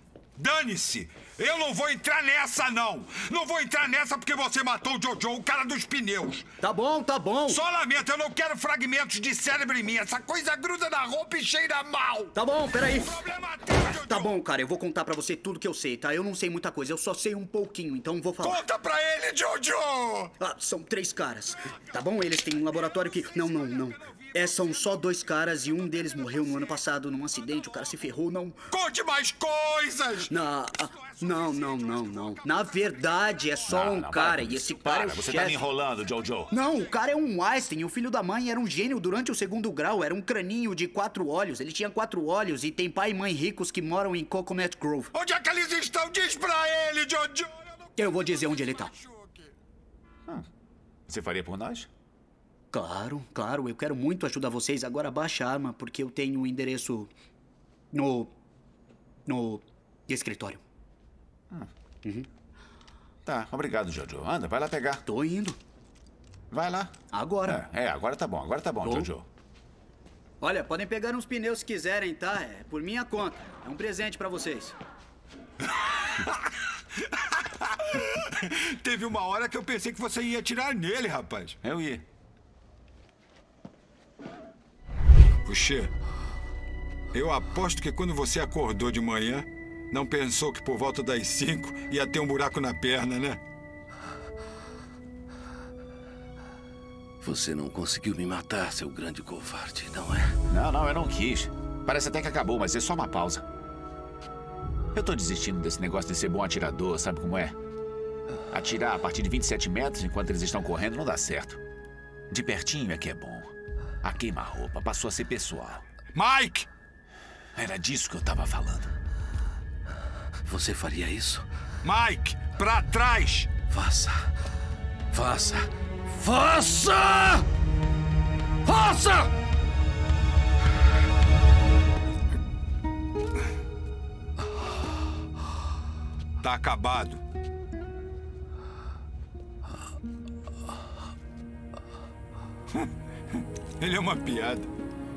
Dane-se! Eu não vou entrar nessa, não! Não vou entrar nessa porque você matou o Jojo, o cara dos pneus. Tá bom, tá bom. Só lamento, eu não quero fragmentos de cérebro em mim. Essa coisa gruda na roupa e cheira mal. Tá bom, peraí. Problema teu, Jojo. Tá bom, cara, eu vou contar pra você tudo que eu sei, tá? Eu não sei muita coisa, eu só sei um pouquinho, então vou falar. Conta pra ele, Jojo! Ah, são três caras. Tá bom? Eles têm um laboratório que. Não, não, não. É, são só dois caras e um deles morreu no ano passado num acidente. O cara se ferrou, não. Conte mais coisas! Na, ah, não, não, não, não. Na verdade, é só Não, um não, cara para e esse cara Para, é o você tá me chefe. enrolando, Jojo. Não, o cara é um Einstein. O filho da mãe era um gênio durante o segundo grau. Era um caninho de quatro olhos. Ele tinha quatro olhos e tem pai e mãe ricos que moram em Coconut Grove. Onde é que eles estão? Diz pra ele, Jojo! Eu não Eu vou dizer onde ele tá. machuque. Você faria por nós? Claro, claro, eu quero muito ajudar vocês. Agora baixa a arma, porque eu tenho o endereço no. no escritório. Tá, obrigado, Jojo. Anda, vai lá pegar. Tô indo. Vai lá. Agora. É, é, agora tá bom, agora tá bom, Tô. Jojo. Olha, podem pegar uns pneus se quiserem, tá? É por minha conta. É um presente pra vocês. Teve uma hora que eu pensei que você ia atirar nele, rapaz. Eu ia. Puxa. Eu aposto que quando você acordou de manhã, não pensou que por volta das cinco ia ter um buraco na perna, né? Você não conseguiu me matar, seu grande covarde, não é? Não, não, eu não quis. Parece até que acabou, mas é só uma pausa. Eu tô desistindo desse negócio de ser bom atirador, sabe como é? Atirar a partir de 27 metros enquanto eles estão correndo não dá certo. De pertinho é que é bom. A queima-roupa passou a ser pessoal. Mike! Era disso que eu tava falando. Você faria isso? Mike, pra trás! Faça. Faça. Faça! Faça! Tá acabado. Ele é uma piada.